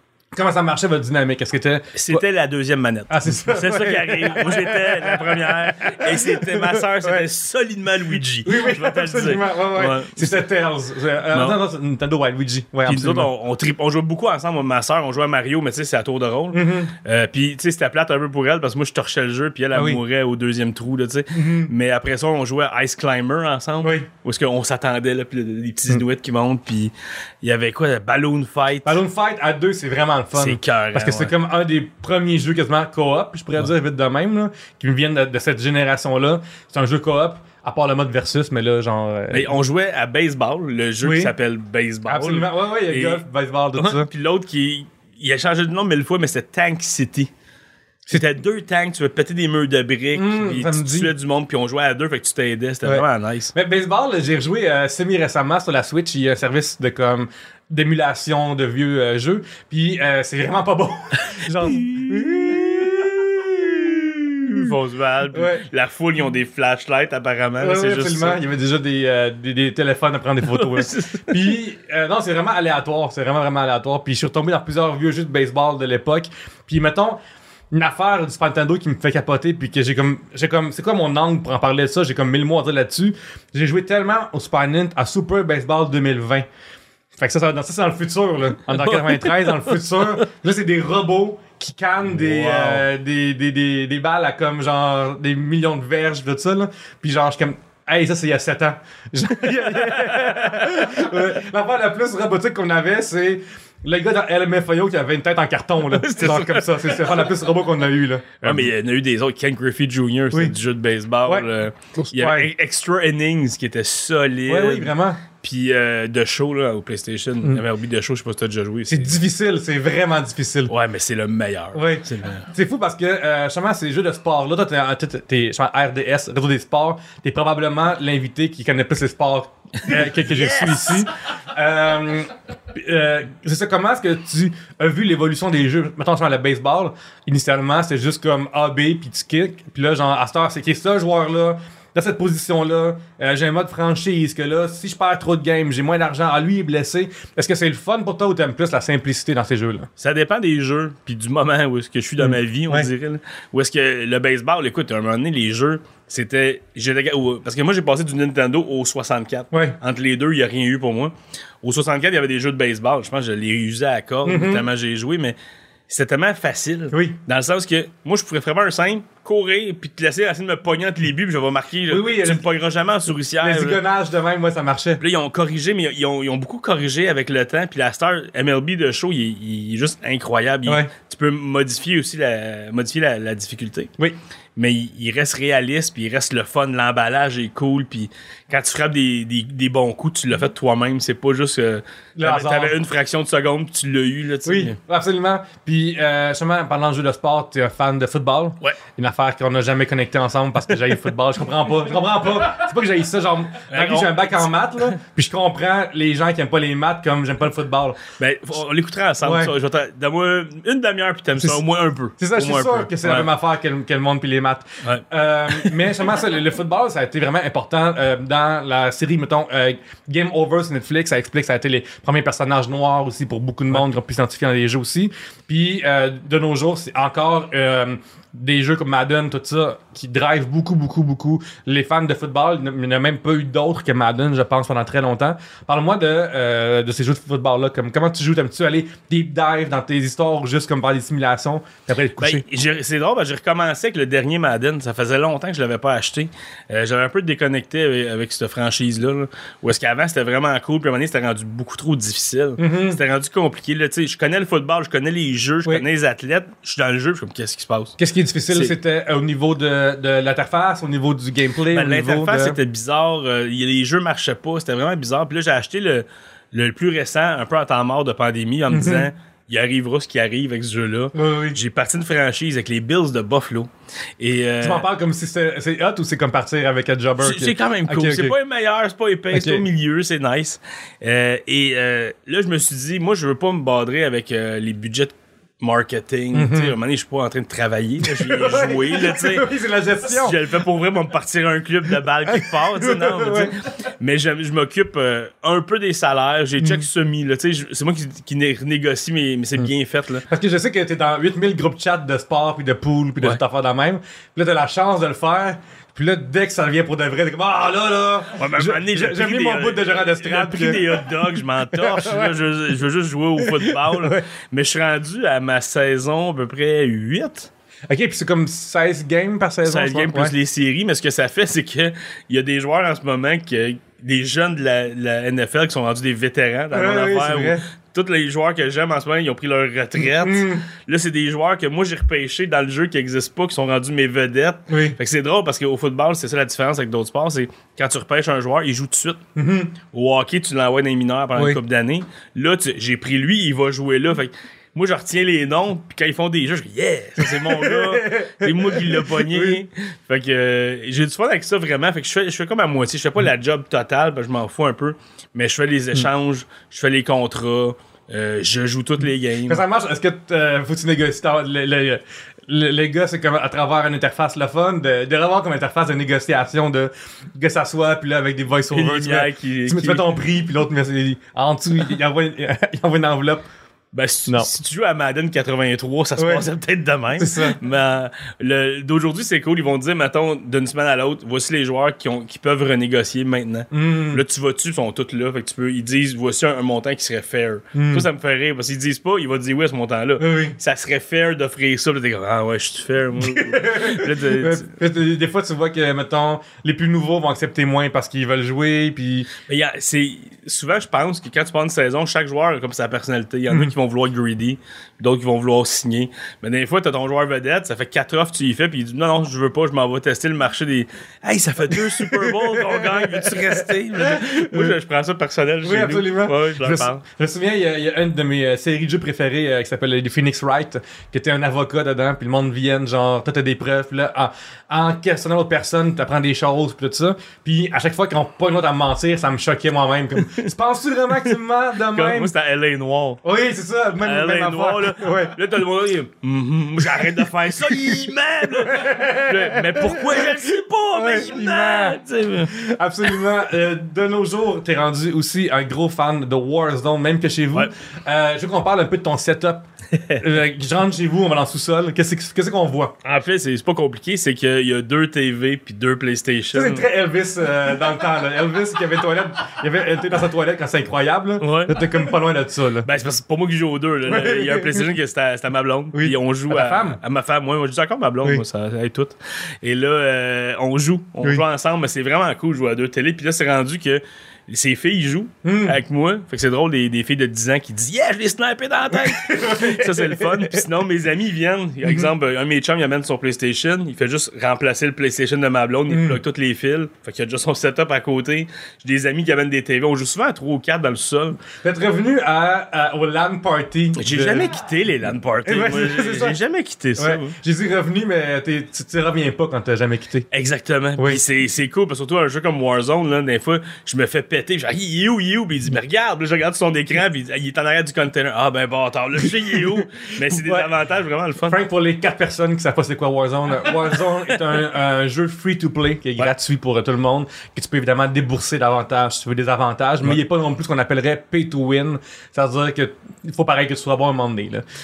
Comment ça marchait votre dynamique? Est-ce que t'es. C'était la deuxième manette. Ah, c'est ça. C'est ça ouais. qui arrive. Moi, j'étais la première. Et c'était ma soeur, c'était solidement Luigi. Oui, oui, je vais te le dire. absolument. Ouais, ouais. Ouais. C'était Tails. Euh, Non. non, non, c'est Nintendo Wild Luigi. Ouais, Puis nous autres, absolument. on, on, trip- on jouait beaucoup ensemble. Moi, Ma soeur, on jouait à Mario, mais tu sais, c'est à tour de rôle. Euh, puis, tu sais, c'était plate un peu pour elle parce que moi, je torchais le jeu, puis elle, elle Mm-hmm. Ah oui. Mm-hmm. mourait au deuxième trou, là, tu sais. Mais après ça, on jouait à Ice Climber ensemble. Oui. Mm. Où est-ce qu'on s'attendait, là, puis les petits Inuits qui montent, puis il y avait quoi, le Balloon Fight. Balloon Fight à deux, c'est vraiment le fun. C'est cœur. Parce que c'est comme un des premiers jeux quasiment co-op, je pourrais dire vite de même, là, qui me viennent de, de cette génération-là. C'est un jeu co-op, à part le mode versus, mais là, genre. euh, Mais on jouait à baseball, le jeu Oui. qui s'appelle baseball. absolument. Ouais, ouais, il y a Et- golf, baseball, tout Ouais, ça. Puis l'autre qui. Il a changé de nom mille fois, mais c'était Tank City. C'était deux tanks, tu veux péter des murs de briques, Mm, puis ça me tu dit. tuais du monde, puis on jouait à deux, fait que tu t'aidais, c'était Ouais. vraiment nice. Mais baseball, j'ai rejoué euh, semi-récemment sur la Switch. Il y a un service de comme d'émulation de vieux euh, jeux. Puis euh, c'est vraiment pas bon. Genre. Vosval, Ouais. la foule, ils ont des flashlights apparemment. là, Ouais, c'est ouais, juste absolument. ça. Il y avait déjà des, euh, des, des téléphones à prendre des photos. là. Puis, euh, non, c'est vraiment aléatoire. C'est vraiment, vraiment aléatoire. Puis, je suis retombé dans plusieurs vieux jeux de baseball de l'époque. Puis, mettons, une affaire du Super Nintendo qui me fait capoter. Puis, que j'ai comme. j'ai comme c'est quoi mon angle pour en parler de ça? J'ai comme mille mots à dire là-dessus. J'ai joué tellement au Super Nintendo à Super Baseball 2020. Fait que ça, ça, va dans- ça, c'est dans le futur, là. En 93, dans le futur. Là, c'est des robots qui cannent des, Wow. euh, des, des, des, des balles à comme genre des millions de verges, tout ça, là. Puis genre, je suis comme. Hey, ça, c'est il y a 7 ans. Ouais. L'affaire la plus robotique qu'on avait, c'est le gars dans LMFAO qui avait une tête en carton, là. C'était genre ça. comme ça. C'est c'est l'affaire la plus robot qu'on a eu, là. Ouais, Ah, mais il y en a eu des autres. Ken Griffey Jr., c'était Oui. du jeu de baseball. Ouais. là. Il y avait Ouais. Extra Innings qui était solide. Ouais, oui, vraiment. Mm. Puis euh, de show là, au PlayStation. Il y avait oublié de show, je sais pas si t'as déjà joué. C'est difficile, c'est vraiment difficile. Ouais, mais c'est le meilleur. Ouais. C'est le meilleur. C'est fou parce que, euh, justement, ces jeux de sport-là, toi, t'es en- t'es- t'es justement, RDS, Réseau des sports, t'es probablement l'invité qui connaît plus les sports euh, que, que je suis ici. Euh, euh, c'est ça, comment est-ce que tu as vu l'évolution des jeux? Mettons, sur le baseball, initialement, c'était juste comme AB, puis tu kicks, puis là, genre, à cette heure, c'est qui est ce joueur-là? Dans cette position-là, euh, j'ai un mode franchise que là, si je perds trop de games, j'ai moins d'argent. Ah, lui, il est blessé. Est-ce que c'est le fun pour toi ou t'aimes plus la simplicité dans ces jeux-là? Ça dépend des jeux, puis du moment où est-ce que je suis dans ma vie, on Mm. Ouais. dirait. là. Où est-ce que le baseball, écoute, à un moment donné, les jeux, c'était. j'étais- ou- Parce que moi, j'ai passé du Nintendo au 64. Ouais. Entre les deux, il n'y a rien eu pour moi. Au 64, il y avait des jeux de baseball. Je pense que je les usais à cordes, tellement j'ai joué, mais c'était tellement facile. Mm-hmm. Oui. Dans le sens que moi, je pourrais frapper un simple, courir, puis te laisser essayer de me pogner entre les buts, puis je vais marquer. là, Oui, oui, tu le- me pogneras jamais en souricière. Les là. zigonnages de même, moi, ça marchait. Puis là, ils ont corrigé, mais ils ont, ils ont beaucoup corrigé avec le temps. Puis la star MLB de show, il, est- il est juste incroyable. Il- Ouais. Tu peux modifier aussi la, modifier la, la difficulté. Oui. Mais il, il reste réaliste, puis il reste le fun, l'emballage est cool. Puis quand tu frappes des, des- des bons coups, tu l'as fait toi-même. C'est pas juste. euh, Le T'avais hasard. t'avais une fraction de seconde, puis tu l'as eu. Là, tu sais. Oui, absolument. Puis, euh, justement, pendant le jeu de sport, tu es fan de football. Ouais. Une affaire qu'on n'a jamais connectée ensemble parce que j'ai le football. Je comprends pas. Je comprends pas. C'est pas que j'ai ça. Genre, dans la vie, j'ai un bac en maths, là. Puis, je comprends les gens qui aiment pas les maths comme j'aime pas le football. Ben, faut- on l'écoutera ensemble. Ouais. ça. Je vais t'en- Donne-moi une demi-heure, puis t'aimes ça au moins un peu. C'est ça, Au je suis moins un sûr peu. que c'est Ouais. la même affaire que le, que le monde puis les maths. Ouais. Euh, mais justement, ça, le, le football, ça a été vraiment important euh, dans la série, mettons, euh, Game Over sur Netflix. Ça explique, ça a été les premiers personnages noirs aussi pour beaucoup de monde qui ont pu s'identifier dans les jeux aussi. Puis, euh, de nos jours, c'est encore euh, des jeux comme Madden, tout ça, qui drive beaucoup, beaucoup, beaucoup les fans de football. Il n'y en a- il n'y en a même pas eu d'autres que Madden, je pense, pendant très longtemps. Parle-moi de, euh, de ces jeux de football-là. Comme, comment tu joues? T'aimes-tu aller deep dive dans tes histoires ou juste comme par des simulations? Puis après, te coucher? Ben, j'ai- c'est drôle, ben, j'ai recommencé avec le dernier Madden. Ça faisait longtemps que je l'avais pas acheté. Euh, J'avais un peu déconnecté avec, avec cette franchise-là. là. Où est-ce qu'avant, c'était vraiment cool. Puis à un moment donné, c'était rendu beaucoup trop difficile. C'était rendu compliqué. Là, Tu sais, je connais le football, je connais les jeux, je Mm-hmm. Oui. connais les athlètes. Je suis dans le jeu, je suis comme, qu'est-ce qui se passe? Qu'est-ce qui est difficile, C'est- c'était euh, au niveau de, de l'interface, au niveau du gameplay, Ben, au niveau L'interface de... était bizarre. euh, y- les jeux marchaient pas. C'était vraiment bizarre. Puis là, j'ai acheté le, le plus récent, un peu en temps mort de pandémie, en Mm-hmm. me disant, il arrivera ce qui arrive avec ce jeu-là. Oui, oui. J'ai parti une franchise avec les Bills de Buffalo. Et, euh, Tu m'en parles comme si c'est c'est hot ou c'est comme partir avec un jobber? C'est- qui- C'est quand même cool. Ok, ok. C'est pas le meilleur, c'est pas épais, c'est Ok. au milieu, c'est nice. Euh, et euh, là, je me suis dit, moi, je veux pas me badrer avec euh, les budgets de marketing. Mhm. Tu sais, à un moment donné, je suis pas en train de travailler. là, Je viens jouer, là, tu sais. oui, c'est la gestion. Si je le fais pour vrai, on va me partir un club de balles qui part. tu sais, non, mais, tu sais. mais je, je m'occupe euh, un peu des salaires. J'ai Mhm. check semi. là, tu sais, je- C'est moi qui, qui né- négocie, mais, mais c'est bien fait. Là. Parce que je sais que t'es dans 8000 groupes chat de sport, puis de pool, puis de Ouais. tout affaire dans la même. Puis là, t'as la chance de le faire. Puis là, dès que ça revient pour de vrai, t'es comme « Ah là là! Ouais, mais à un Je- moment donné, je- le J'ai prix mis des- mon bout de gérant Le d'estrade. prix puis- des hot dogs, je m'en torche. Là, je, je veux juste jouer au football. Mais je suis rendu à ma saison à peu près 8. OK, puis c'est comme 16 games par saison. 16 je pense, games plus ouais. les séries. Mais ce que ça fait, c'est que il y a des joueurs en ce moment, que, des jeunes de la, la NFL qui sont rendus des vétérans dans Ouais, mon oui, affaire. c'est où vrai. Mm, Tous les joueurs que j'aime en ce moment, ils ont pris leur retraite. Là, c'est des joueurs que moi, j'ai repêchés dans le jeu qui n'existent pas, qui sont rendus mes vedettes. Oui. Fait que c'est drôle parce qu'au football, c'est ça la différence avec d'autres sports, c'est quand tu repêches un joueur, il joue tout de suite. Au hockey, tu l'envoies dans les mineurs pendant Mm-hmm. Oui. une couple d'années. Là, tu- j'ai pris lui, il va jouer là. Fait que moi, je retiens les noms, puis quand ils font des jeux, je dis, yeah, ça c'est mon gars, c'est moi qui l'ai pogné. Fait que euh, j'ai du fun avec ça vraiment. Fait que je fais, je fais comme à moitié. Je fais pas la job totale, parce que je m'en fous un peu, mais je fais les Hmm. échanges, je fais les contrats, euh, je joue toutes les games. Quand ça marche, est-ce que t- euh, faut que tu négocies ta- le- le- le- les gars, c'est comme à travers une interface le fun, de, de revoir comme interface de négociation, de que ça soit, puis là avec des Une voice-overs, tu, lumière mets- qui- tu mets- tu qui- mets ton prix, puis l'autre, met- il- en dessous, il, il envoie, il envoie une enveloppe. Ben, si, tu- Non. si tu joues à Madden 83, ça se Ouais. passait peut-être de même. C'est ça. Mais euh, le- d'aujourd'hui, c'est cool. Ils vont te dire, mettons, d'une semaine à l'autre, voici les joueurs qui, ont, qui peuvent renégocier maintenant. Hmm. Là, tu vas dessus, ils sont tous là. Fait que tu peux, ils disent, voici un, un montant qui serait fair. Mm. Ça, ça me fait rire. Parce qu'ils disent pas, ils vont te dire oui à ce montant-là. Oui, oui. Ça serait fair d'offrir ça. Puis t'es comme, ah ouais, je suis fair, moi. Là, tu- Ouais, tu- puis t- Des fois, tu vois que, mettons, les plus nouveaux vont accepter moins parce qu'ils veulent jouer, puis Mais y a- c'est souvent je pense que quand tu prends une saison, chaque joueur a comme sa personnalité. Il y en Mm. a qui vont vouloir greedy, d'autres qui vont vouloir signer. Mais des fois, t'as ton joueur vedette, ça fait quatre offres tu y fais, puis il dit non non, je veux pas, je m'en vais tester le marché des. Hey, ça fait deux Super Bowls qu'on gagne, veux-tu rester Moi, je, je prends ça personnel. chez Oui, nous. absolument. Ouais, ouais, je me leur sou- parle. je me souviens, il y, a, il y a une de mes euh, séries de jeux préférées euh, qui s'appelle The Phoenix Wright, qui était un avocat dedans, puis le monde vient, genre, toi t'as des preuves, puis là, en, en questionnant l'autre personne, t'apprends des choses, puis tout ça. Puis à chaque fois qu'on pas une autre à me mentir, ça me choquait moi-même. Comme, tu penses-tu vraiment que tu me mens de Comme, même? moi, c'était à LA Noir. Oui, c'est ça, même, À même LA Noir, là. affaire. Ouais. Là, t'as le monde, il Mhm, Mm-hmm. j'arrête de faire ça, il m'aime! Là, Mais pourquoi je le sais pas, mais Ouais, il il m'aime! m'aime. Tu sais, Absolument. Euh, de nos jours, t'es rendu aussi un gros fan de Warzone, même que chez vous. Ouais. Euh, je veux qu'on parle un peu de ton setup. Euh, je rentre chez vous, on va dans le sous-sol. Qu'est-ce que- qu'est-ce qu'on voit? En fait, c'est c'est pas compliqué, c'est qu'il y a deux TV puis deux PlayStation. Ça, c'est très Elvis euh, dans le temps. Là. Elvis qui avait toilette, il avait été dans sa toilette quand c'est incroyable. Là, Ouais. Là, t'es comme pas loin de ça. Là. Ben, c'est parce que c'est pas moi qui joue aux deux. là. Ouais. Il y a un PlayStation que c'était à, c'était à ma blonde. Oui. Puis on joue À à, ta femme? à ma femme. Ouais, moi, je dis encore ma blonde, Oui. moi, ça aide tout. Et là, euh, on joue. On Oui. joue ensemble, mais c'est vraiment cool de jouer à deux télé. Puis là, c'est rendu que ces filles jouent Hmm. avec moi. Fait que c'est drôle des, des filles de 10 ans qui disent Yeah, je l'ai snipé dans la tête. ça, c'est le fun. Puis sinon, mes amis ils viennent. Mhm. Par exemple, un de mes chums, il amène son PlayStation. Il fait juste remplacer le PlayStation de ma blonde. Il Mhm. plug tous les fils. Fait qu'il y a déjà son setup à côté. J'ai des amis qui amènent des TV. On joue souvent à 3 ou 4 dans le sol. T'es revenu à, à- au LAN party. J'ai de- jamais quitté les LAN parties. Eh ben, moi. c'est- c'est J'ai ça. j'ai jamais quitté ça. Ouais. moi. J'ai dit revenu, mais t'es- tu tu reviens pas quand t'as jamais quitté. Exactement. Oui. Puis c'est, c'est cool, parce que surtout un jeu comme Warzone, là, des fois, je me fais péter, puis je dis, il est où, il est où? Puis il dit, mais regarde, Puis là, je regarde sur son écran, puis il dit, Ah, il est en arrière du container. Ah, ben, bon, attends, là, je sais, il est où? Mais c'est des Ouais. avantages vraiment le fun. Frank, pour les quatre personnes qui savent pas c'est quoi Warzone, euh, Warzone est un, un jeu free to play qui est gratuit pour euh, tout le monde, que tu peux évidemment débourser davantage si tu veux des avantages, mais il n'est pas non plus ce qu'on appellerait pay to win. C'est-à-dire que il faut pareil que tu sois bon à un moment donné. Là.